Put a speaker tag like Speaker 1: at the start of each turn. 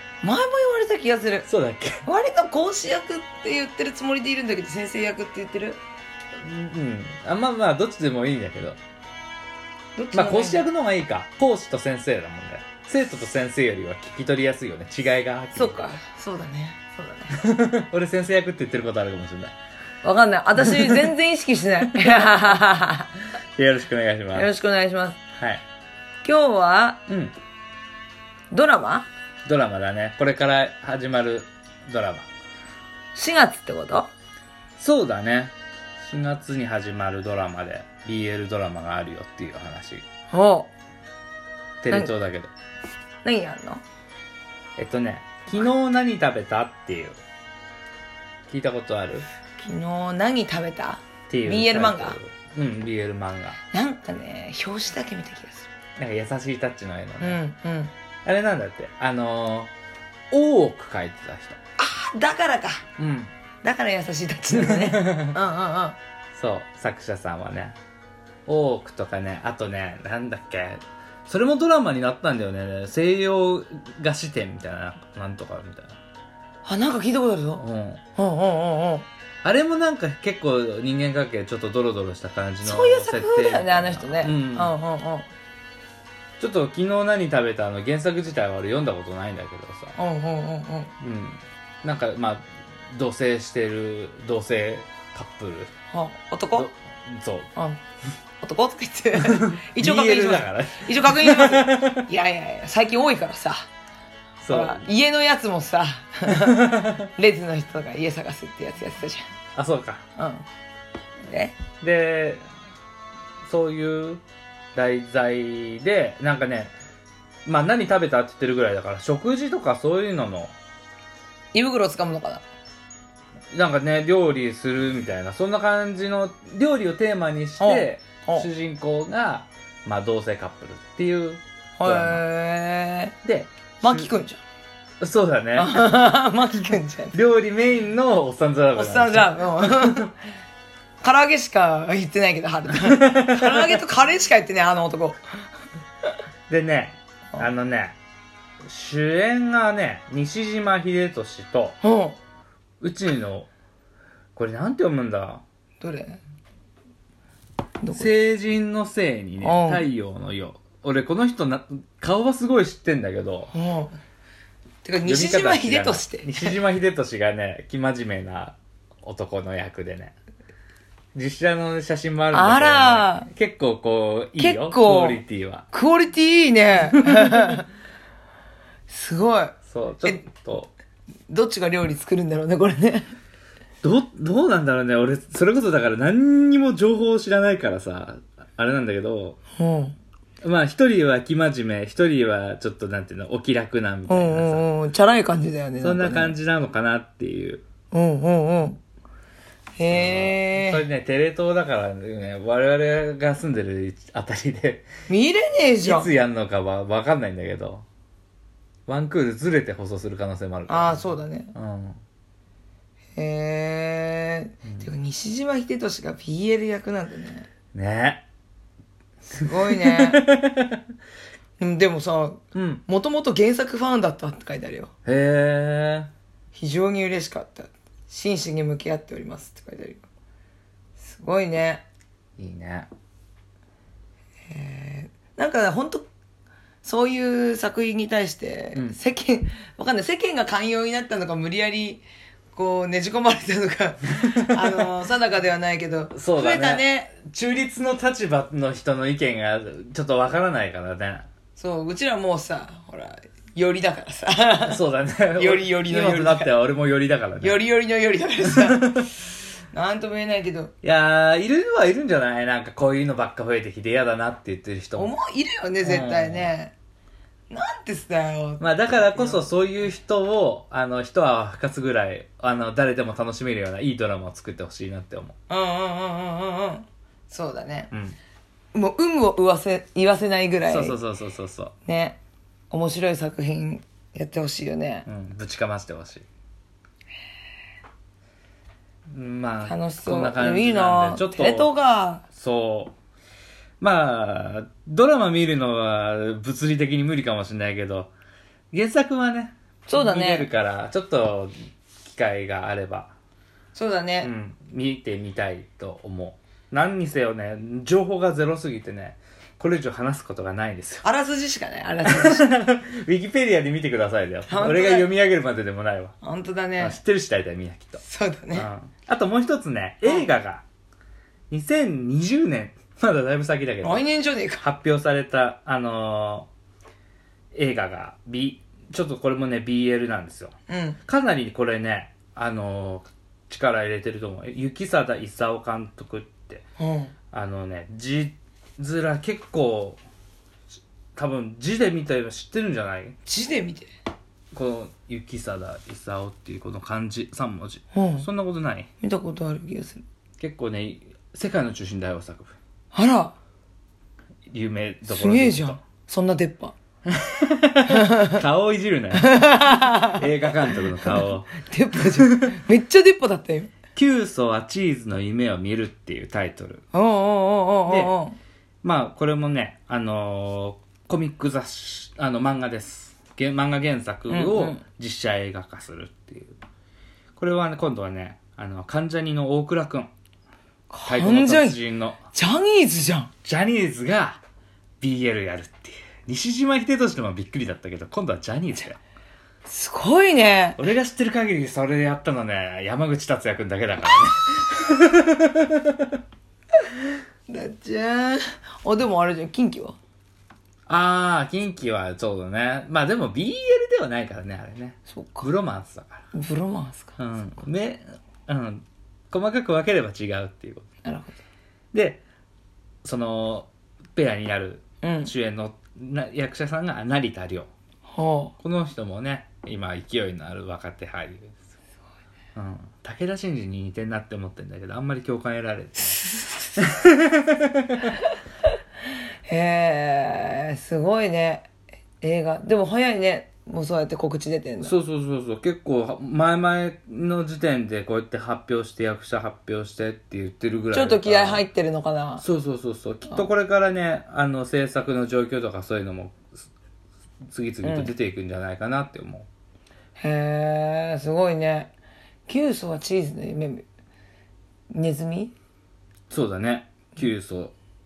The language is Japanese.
Speaker 1: 前も言われた気がする。
Speaker 2: そうだっけ
Speaker 1: 割と講師役って言ってるつもりでいるんだけど、先生役って言ってる
Speaker 2: うんあまあまあどっちでもいいんだけど
Speaker 1: どっち
Speaker 2: ま
Speaker 1: の
Speaker 2: あ
Speaker 1: 方がいい
Speaker 2: 講師役の方がいいか講師と先生だもんね生徒と先生よりは聞き取りやすいよね違いがはっきり
Speaker 1: そうか。そうだね。そうだね。
Speaker 2: 俺先生役って言ってることあるかもしれない
Speaker 1: わかんない。私、全然意識し ない。 よ
Speaker 2: よろしくお願いします
Speaker 1: ろしくお願いします。
Speaker 2: はい
Speaker 1: 今日は、
Speaker 2: うん
Speaker 1: ドラマ
Speaker 2: ドラマだねこれから始まるドラマ
Speaker 1: ?4 月ってこと
Speaker 2: そうだね4月に始まるドラマで BL ドラマがあるよっていう話
Speaker 1: ほう。
Speaker 2: テレ東だけど
Speaker 1: 何やんの
Speaker 2: えっとね「昨日何食べた?」っていう聞いたことあるっ
Speaker 1: 昨日何食べた
Speaker 2: ていう
Speaker 1: BL 漫画
Speaker 2: タイトルうん BL 漫画
Speaker 1: なんかね、表紙だけ見た気がす
Speaker 2: なんか優しいタッチの絵の
Speaker 1: る。う
Speaker 2: ね、
Speaker 1: ん、うん。
Speaker 2: あれなんだってあのー、大奥書いてた人
Speaker 1: だからか。
Speaker 2: うん
Speaker 1: だから優しいタッチなんだね。 うんうんうん。
Speaker 2: そう作者さんはね大奥とかねあとねなんだっけそれもドラマになったんだよね西洋菓子店みたいななんとかみたい
Speaker 1: あ、なんか聞いたことあるぞ。
Speaker 2: なうん
Speaker 1: うんうんうんうん。
Speaker 2: あれもなんか結構人間関係ちょっとドロドロした感じの
Speaker 1: そういう作風だよ
Speaker 2: 設
Speaker 1: ね、
Speaker 2: 定
Speaker 1: あの人ね。
Speaker 2: う
Speaker 1: うん
Speaker 2: ん、
Speaker 1: うんうんうん。
Speaker 2: ちょっと昨日何食べたの原作自体は俺読んだことないんだけどさ
Speaker 1: うんうんうんうん。
Speaker 2: うんなんかまあ同棲してる同棲カップル
Speaker 1: あ男
Speaker 2: どそう
Speaker 1: うん。男とか言 って。一応確認し
Speaker 2: BL
Speaker 1: ま
Speaker 2: だ
Speaker 1: す
Speaker 2: か。らね
Speaker 1: 一応確認します。 いやいやいや、最近多いからさ。
Speaker 2: そ
Speaker 1: ほ
Speaker 2: う
Speaker 1: ら家のやつも さ、レズの人が家探すってやつやってたじ
Speaker 2: あそうか
Speaker 1: ゃん。うん。で
Speaker 2: でそういう題材でなんかねまあ何食べたって言ってるぐらいだから食事とかそういうのの
Speaker 1: 胃袋を掴むのかな
Speaker 2: なんかね料理するみたいなそんな感じの料理をテーマにして
Speaker 1: おうおう
Speaker 2: 主人公がまあ同性カップルっていうドラマ
Speaker 1: へえ。
Speaker 2: で
Speaker 1: マキくんじ
Speaker 2: そうだね
Speaker 1: ゃん。マキくんじゃん。
Speaker 2: 料理メインのおっさんずラブ
Speaker 1: おっさんじゃん。うん。 唐揚げしか言ってないけど、春田。唐揚げとカレーしか言ってない、あの男。
Speaker 2: でね
Speaker 1: うん
Speaker 2: あのね主演がね西島秀俊と
Speaker 1: うん。
Speaker 2: うちのこれなんて読むんだ
Speaker 1: どれどこ
Speaker 2: 成人のせいに
Speaker 1: うん
Speaker 2: ね太陽のよ俺この人な顔はすごい知ってんだけど
Speaker 1: うん。てか、西島秀俊っ
Speaker 2: 読
Speaker 1: て
Speaker 2: み方は違うな。西島秀俊がね生真面目な男の役でね実写の写真もあるんだけど、ね、
Speaker 1: あら
Speaker 2: 結構こういいよ
Speaker 1: 結構
Speaker 2: クオリティは
Speaker 1: クオリティいいね。 すごい。
Speaker 2: そうちょっと
Speaker 1: どっちが料理作るんだろうね、これね。
Speaker 2: どどうなんだろうね俺それこそだから何にも情報を知らないからさあれなんだけど
Speaker 1: うん。
Speaker 2: まあ一人は生真面目一人はちょっとなんていうのお気楽なみ
Speaker 1: う
Speaker 2: たい
Speaker 1: ん
Speaker 2: なさ、
Speaker 1: うんうん。チャラい感じだよね。
Speaker 2: そんな感
Speaker 1: じ。
Speaker 2: じなのかなっていう。
Speaker 1: うんうんうん。へ
Speaker 2: それ
Speaker 1: え。
Speaker 2: ね、テレ東だからね、我々が住んでるあたりで、
Speaker 1: 見れねえ
Speaker 2: い
Speaker 1: じゃん
Speaker 2: つ。やるのかはわかんないんだけど、ワンクールずれて放送する可能性もあるから、
Speaker 1: ああ、そうだね。
Speaker 2: うん。
Speaker 1: へえ。てか、西島秀俊が BL 役なんだね。
Speaker 2: ね。
Speaker 1: すごい ね。うんでもさ、
Speaker 2: うん。
Speaker 1: もともと原作ファンだったって書いてあるよ。
Speaker 2: へえ。
Speaker 1: 非常に嬉しかった。真摯に向き合っておりますって書いてあるよ。すごいね。
Speaker 2: いいね。
Speaker 1: なんか本当そういう作品に対して、
Speaker 2: うん
Speaker 1: 世間、わかんない、世間が寛容になったのか、無理やり、こう、ねじ込まれたの か、あの、定かではないけど、
Speaker 2: そう
Speaker 1: 増
Speaker 2: だ
Speaker 1: え
Speaker 2: ね
Speaker 1: たね。
Speaker 2: 中立の立場の人の意見がちょっとわからないからね。
Speaker 1: そう、うちらもうさ、ほら、よりだから さ、
Speaker 2: そうだね。
Speaker 1: よりよりのより
Speaker 2: 今となっては俺もよりだからね。
Speaker 1: よりよりのよりだからさ、なんとも言えないけど、
Speaker 2: いやー、いるはいるんじゃないなんかこういうのばっか増えてきて嫌だなって言ってる人も
Speaker 1: 思いいるよね、絶対ね。なんてだよ。
Speaker 2: まあだからこそそういう人を、あの、一泡吹かすぐらい、あの、誰でも楽しめるようないいドラマを作ってほしいなって思
Speaker 1: うんうんうんうんうんうん。そうだね。
Speaker 2: う。うん。
Speaker 1: もう、運を言わせ、言わせないぐらい。
Speaker 2: そうそうそうそうそうそう。
Speaker 1: ね面白い作品やってほしいよね
Speaker 2: う、ん。ぶちかましてほしい。まあ
Speaker 1: 楽しそう
Speaker 2: こんな感じなんで
Speaker 1: いいな
Speaker 2: ちょっと
Speaker 1: テレ東が
Speaker 2: そう。まあ、ドラマ見るのは物理的に無理かもしれないけど、原作はね、
Speaker 1: そうだね
Speaker 2: 見れるから、ちょっと機会があれば、
Speaker 1: そうだね、
Speaker 2: うん、見てみたいと思う。何にせよね、情報がゼロすぎてね、これ以上話すことがないんですよ。
Speaker 1: あらすじしかないあらすじ
Speaker 2: ウィキペディアで見てくださいだよ
Speaker 1: 本当。だ
Speaker 2: 俺が読み上げるまででもないわ。
Speaker 1: 本当だ
Speaker 2: あ
Speaker 1: ね
Speaker 2: 知ってるし大体みんなきっと。
Speaker 1: そうだね
Speaker 2: うんあともう一つね、映画が、2020年、まだだいぶ先だけど、
Speaker 1: 来年じゃねえか
Speaker 2: 発表された、あのー映画が、B、ちょっとこれもね、BL なんですよ。
Speaker 1: うん
Speaker 2: かなりこれね、あのー力入れてると思う。雪貞勲監督って、
Speaker 1: うん
Speaker 2: あのね、字面結構、多分字で見たら知ってるんじゃない
Speaker 1: 字で見て
Speaker 2: この雪貞勲っていうこの漢字3文字。
Speaker 1: うん
Speaker 2: そんなことない
Speaker 1: 見たことある気がする
Speaker 2: 結構ね世界の中心大和作
Speaker 1: あら
Speaker 2: 有名どこ
Speaker 1: す
Speaker 2: ろ
Speaker 1: げえ
Speaker 2: で
Speaker 1: じ
Speaker 2: 言
Speaker 1: ゃ
Speaker 2: うん
Speaker 1: そんな出っ歯
Speaker 2: と 顔をいじる なよ映画監督の顔
Speaker 1: 出っ歯じゃん めっちゃ出っ歯だったよ
Speaker 2: 「窮鼠はチーズの夢を見る」っていうタイトル
Speaker 1: おうおうおうおうおうおう
Speaker 2: まあこれもねあのーコミック雑誌あの漫画ですげ漫画原作
Speaker 1: うんう
Speaker 2: を
Speaker 1: ん
Speaker 2: 実写映画化するっていう、これはね今度はねあの関ジャニの大倉君太鼓の
Speaker 1: ジャ
Speaker 2: 達
Speaker 1: ニ
Speaker 2: 人の
Speaker 1: ジャニーズじゃん
Speaker 2: ジャニーズが BL やるっていう西島秀俊でもびっくりだったけど今度はジャニーズだよ
Speaker 1: すごいね
Speaker 2: 俺が知ってる限りそれやったのね山口達也君だけだからね
Speaker 1: だっちゃーんあでもあれじゃん近畿は
Speaker 2: ああ近畿はそうだねまあでも BL ではないからねあれね
Speaker 1: そうか
Speaker 2: ブロマンスだか
Speaker 1: ブロマンスから
Speaker 2: うんねうん細かく分ければ違うっていうこと
Speaker 1: なるほ
Speaker 2: でそのペアになる
Speaker 1: どうん
Speaker 2: 主演のな役者さんが成田凌
Speaker 1: は
Speaker 2: この人もね今勢いのある若手俳優ですうん、武田真治に似てんなって思ってんだけどあんまり共感得られてない
Speaker 1: あへえすごいね映画でも早いねもうそうやって告知出てんだ
Speaker 2: そうそうそうそう結構前々の時点でこうやって発表して役者発表してって言ってるぐらい
Speaker 1: ちょっと気合入
Speaker 2: って
Speaker 1: ってるのかな
Speaker 2: そうそうそうそうきっとこれからねあの制作の状況とかそういうのもす次々と出ていくんじゃないかなって思う、
Speaker 1: へえすごいね急須はチーズの夢ネズミ
Speaker 2: そうだね急須